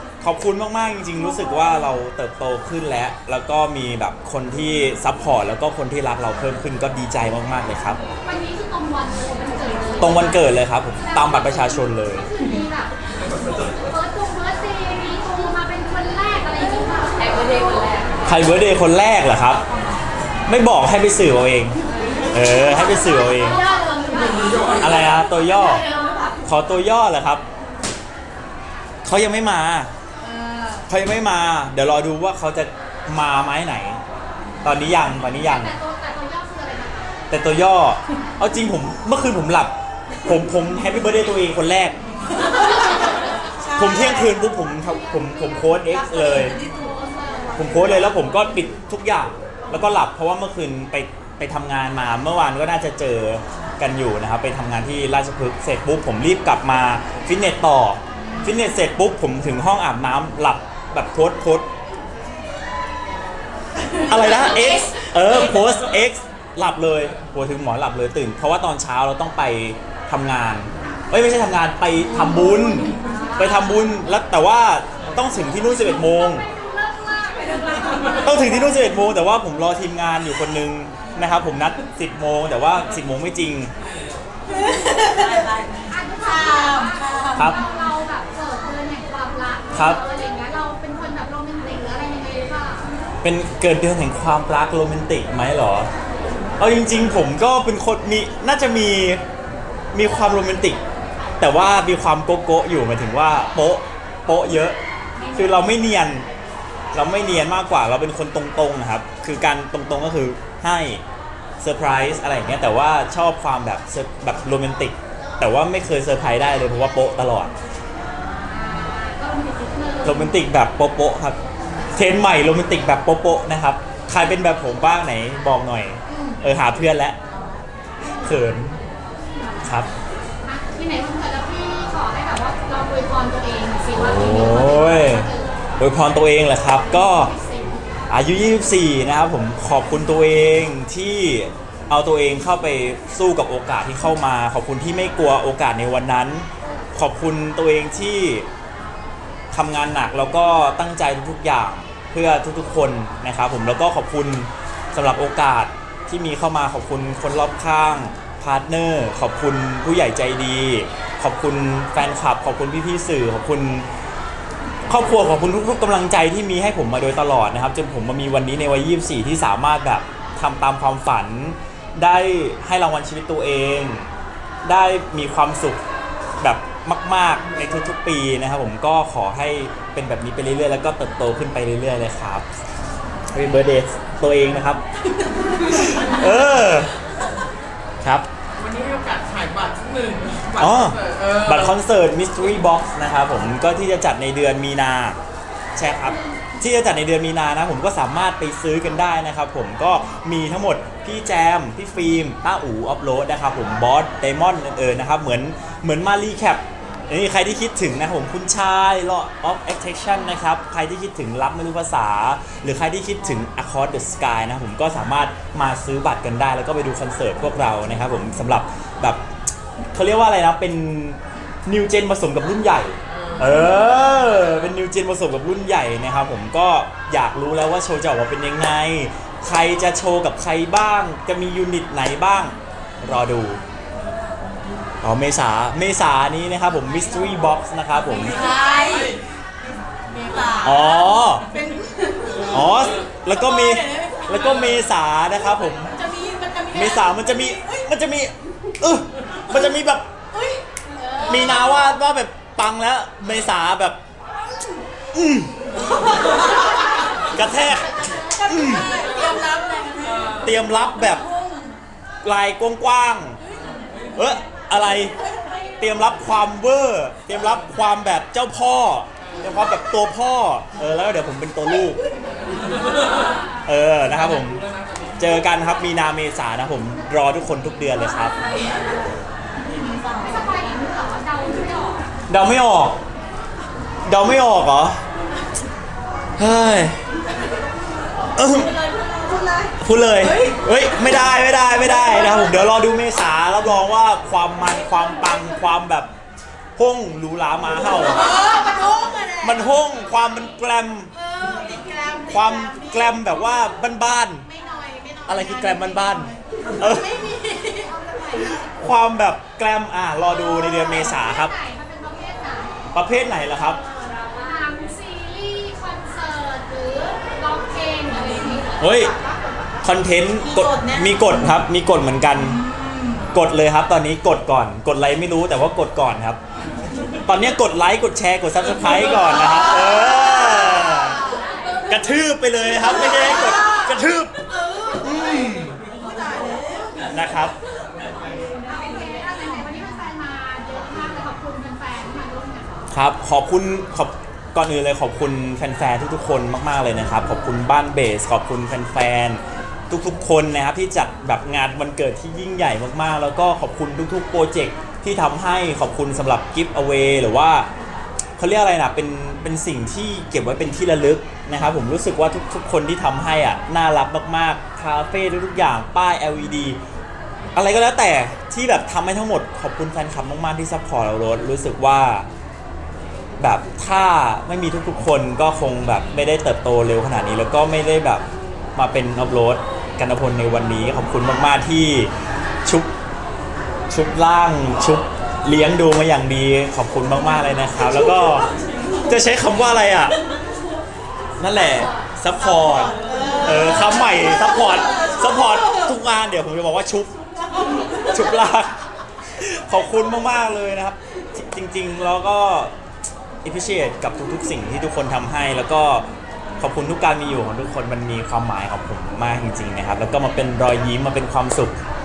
ขอบคุณมากๆจริง ๆ รู้สึกว่าเราเติบโตขึ้นแล้ว แล้วก็มีแบบคนที่ซัพพอร์ตแล้วก็คนที่รักเราเพิ่มขึ้นก็ดีใจมากๆเลยครับ วันนี้คือตรงวันเลยมันเกิดเลยตรงวันเกิดเลยครับผมตามบัตรประชาชนเลยก็คือมีแบบเฟิร์สตูเฟิร์สเดย์มีตูมาเป็นคนแรกอะไรอย่างเงี้ยแอบเดย์คนแรกใครเบ r ร์ d เดย์คนแรกเหรอครับ ไม่บอกให้ไปสื่อเอาเอง เออ ให้ไปสื่อเอาเอง ยอดเลยอะไรอะตัวย่อ ขอตัวย่อเหรอครับ เขายังไม่มา เขายังไม่มา เดี๋ยวรอดูว่าเขาจะมาไหมไหน ตอนนี้ยังตอนนี้ยัง แต่ตัวแต่ตัวย่อคืออะไรนะคะแต่ตัวย่อ เอาจริงผมเมื่อคืนผมหลับ ผมผมแฮปปี้เบ t ร์ a เดย์ตัวเองคนแรก ผมเที่ยงคืนปุ๊บผมผมผมโค้ด X เลย ผมโค้ดเลยแล้วผมก็ปิดทุกอย่าง แล้วก็หลับเพราะว่าเมื่อคืนไปไปทำงานมาเมื่อวานก็น่าจะเจอกันอยู่นะครับ ไปทำงานที่ราชพฤกษ์เสร็จปุ๊บผมรีบกลับมาฟิตเนสต่อฟิตเนสเสร็จปุ๊บผมถึงห้องอาบน้ำหลับ แบบโพสต์โพสต์อะไรนะ X เออโพสต์ X หลับเลยหัวถึงหมอนหลับเลยตื่น เพราะว่าตอนเช้าเราต้องไปทำงานเอ้ยไม่ใช่ทำงานไปทำบุญ ไปทำบุญแล้วแต่ว่าต้องถึงที่นู่น11โมง ต้องถึงที่นู่น11โมงแต่ว่าผมรอทีมงานอยู่คนนึงนะครับ ผมนัด 10 โมง แต่ว่า 10 โมงไม่จริง อันที่ถามครับ เราแบบเกิดเดือนแห่งความรักครับอะไรอย่างเงี้ เป็นเกิดเดือนแห่งความรักโรแมนติกไหมเหรอ เอาจริง ๆ ผมก็เป็นคนมีน่าจะมีมีความโรแมนติก แต่ว่ามีความโกโก้อยู่หมายถึงว่าโป๊ะโป๊ะเยอะ คือเราไม่เนียน เราไม่เนียนมากกว่าเราเป็นคนตรงๆนะครับ คือการตรงๆก็คือให้เซอร์ไพรส์อะไรอย่างเงี้ยแต่ว่าชอบความแบบแบบโรแมนติก แต่ว่าไม่เคยเซอร์ไพรส์ได้เลยเพราะว่าโป๊ะตลอดโรแมนติกแบบโป๊ะๆครับ เทรนด์ใหม่โรแมนติกแบบโป๊ะๆนะครับ ใครเป็นแบบผมบ้างไหนบอกหน่อย เออหาเพื่อนแล้วเขินครับ อะที่ไหนวันเกิดแล้วพี่ขอให้แบบว่าเราอวยพรตัวเองหน่อยสิว่าโอปีนี้ขอให้้ยเโดยพรตัวเองแหละครับ ก็ป็นอายุ 24 นะครับผมขอบคุณตัวเองที่เอาตัวเองเข้าไปสู้กับโอกาสที่เข้ามา ขอบคุณที่ไม่กลัวโอกาสในวันนั้น ขอบคุณตัวเองที่ ทำงานหนักแล้วก็ตั้งใจทุกๆอย่างเพื่อทุกๆคนนะครับผมแล้วก็ขอบคุณสำหรับโอกาสที่มีเข้ามาขอบคุณคนรอบข้างพาร์ทเนอร์ ขอบคุณผู้ใหญ่ใจดี ขอบคุณแฟนคลับ ขอบคุณพี่ๆสื่อ ขอบคุณครอบครัวของคุณทุกๆกำลังใจที่มีให้ผมมาโดยตลอดนะครับจนผมมามีวันนี้ในวัย 24 ที่สามารถแบบทำตามความฝัน ได้ให้รางวัลชีวิตตัวเอง ได้มีความสุข มาก ๆ ในทุกๆ ปีนะครับผมก็ขอให้เป็นแบบนี้ไปเรื่อยๆ แล้วก็เติบโตขึ้นไปเรื่อยๆ เลยครับ Happy Birthday ตัวเองนะครับ เออ ครับ วันนี้ให้โอกาสถ่ายบัตรสักหนึ่งอ๋อเออบัตรคอนเสิร์ต Mystery Box นะครับผมก็ที่จะจัดในเดือนมีนาใช่ครับ ที่จะจัดในเดือนมีนานะ ผมก็สามารถไปซื้อกันได้นะครับผมก็มีทั้งหมดพี่แจม พี่ฟิล์มต้าอูออฟโรดนะครับผมบอสไดมอนด์เออนะครับเหมือนเหมือนมารีแคป นี่ใครที่คิดถึงนะผมคุณชาย Law of Attraction นะครับ ใครที่คิดถึงรับไม่รู้ภาษา หรือใครที่คิดถึง Across the Sky นะผมก็สามารถมาซื้อบัตรกันได้ แล้วก็ไปดูคอนเสิร์ตพวกเรานะครับผมสำหรับแบบเขาเรียกว่าอะไรนะ เป็นนิวเจนผสมกับรุ่นใหญ่ เออ เป็นนิวเจนผสมกับรุ่นใหญ่นะครับผมก็อยากรู้แล้วว่าโชว์จะออกมาเป็นยังไง ใครจะโชว์กับใครบ้าง จะมียูนิตไหนบ้าง รอดู อ๋อเมษาเมษานี้นะครับผม Mystery Box นะครับผม ใช่เมษาอ๋อ เป็นอ๋อ แล้วก็มีแล้วก็เมษานะครับผม จะมีมันจะมีเมษามันจะมีมันจะมีเออมันจะมีแบบเฮ้ยมีนาว่าว่าแบบปังแล้วเมษาแบบ อืมกระแทกเตรียมรับเลยนะเตรียมรับแบบลายกว้างๆเออ อะไรเตรียมรับความเวอร์เตรียมรับความแบบเจ้าพ่อเตรียมความแบบตัวพ่อเออแล้วเดี๋ยวผมเป็นตัวลูก เออนะครับผม เจอกันครับมีนาเมษานะผมรอทุกคนทุกเดือนเลยครับ เดาไม่ออก เดาไม่ออกเดาไม่ออกเหรอ เฮ้ย เอิ่มพูดเลยเฮ้ย ไม่ได้ไม่ได้ไม่ได้นะครับผมเดี๋ยวรอดูเมษารับรองว่าความมันความปังความแบบห้องหรูหรามาเห่า เออมันโอ้กันแหละมันห้องความมันแกรม เออติดแกรมติดความแกรมแบบว่าบ้านไม่น้อยไม่น้อยๆอะไรคือแกรมบ้านๆเออไม่มีความแบบแกรมอะรอดูในเดือนเมษาครับไหนมันเป็นประเภทไหนประเภทไหนล่ะครับ หนังซีรีส์คอนเสิร์ตหรือร้องเพลงอะไรอย่าง เงี้ยเฮ้ยคอนเทนต์กดมีกฎครับ มีกฎเหมือนกัน กดเลยครับ ตอนนี้กดก่อน กดไลค์ไม่รู้แต่ว่ากดก่อนครับ ตอนนี้กดไลค์กดแชร์กด subscribe ก่อนนะครับเออกระทืบไปเลยครับ ไม่ใช่ให้กดกระทืบมนะครับโอเคอะไหนๆวันนี้แฟนๆมาเยอะมากเลยขอบคุณแฟนๆที่มาร่วมงานครับขอบคุณขอบ ก่อนอื่นเลยขอบคุณแฟนๆทุกๆคนมากๆเลยนะครับ ขอบคุณบ้านเบส ขอบคุณแฟนๆทุกๆ คนนะครับที่จัดแบบงานวันเกิดที่ยิ่งใหญ่มากๆ แล้วก็ขอบคุณทุกๆโปรเจกต์ที่ทำให้ขอบคุณสำหรับกิฟต์เอาไว้หรือว่าเขาเรียกอะไรนะเป็นเป็นสิ่งที่เก็บไว้เป็นที่ระลึกนะครับผมรู้สึกว่าทุกๆ คนที่ทำให้อะน่ารักมากๆคาเฟ่ทุกๆอย่างป้าย LED อะไรก็แล้วแต่ที่แบบทำให้ทั้งหมดขอบคุณแฟนคลับมากๆที่ซัพพอร์ตเรารถรู้สึกว่า แบบถ้าไม่มีทุกๆคนก็คงแบบไม่ได้เติบโตเร็วขนาดนี้ แล้วก็ไม่ได้แบบมาเป็นอัพโหลดกันพลในวันนี้ขอบคุณมากๆที่ชุบชุบล่างชุบเลี้ยงดูมาอย่างดีขอบคุณมากๆเลยนะครับ แล้วก็จะใช้คำว่าอะไรอะ นั่นแหละซัพพอร์ตเออคำใหม่ซัพพอร์ตซัพพอร์ตทุกงานเดี๋ยวผมจะบอกว่าชุบชุบลากขอบคุณมากๆเลยนะครับ จริง ๆ แล้วก็ อิพิเชตกับทุกๆ สิ่งที่ทุกคนทำให้ แล้วก็ขอบคุณทุกการมีอยู่ของทุกคนมันมีความหมายขอบผมมากจริงๆนะครับ แล้วก็มาเป็นรอยยิ้มมาเป็นความสุข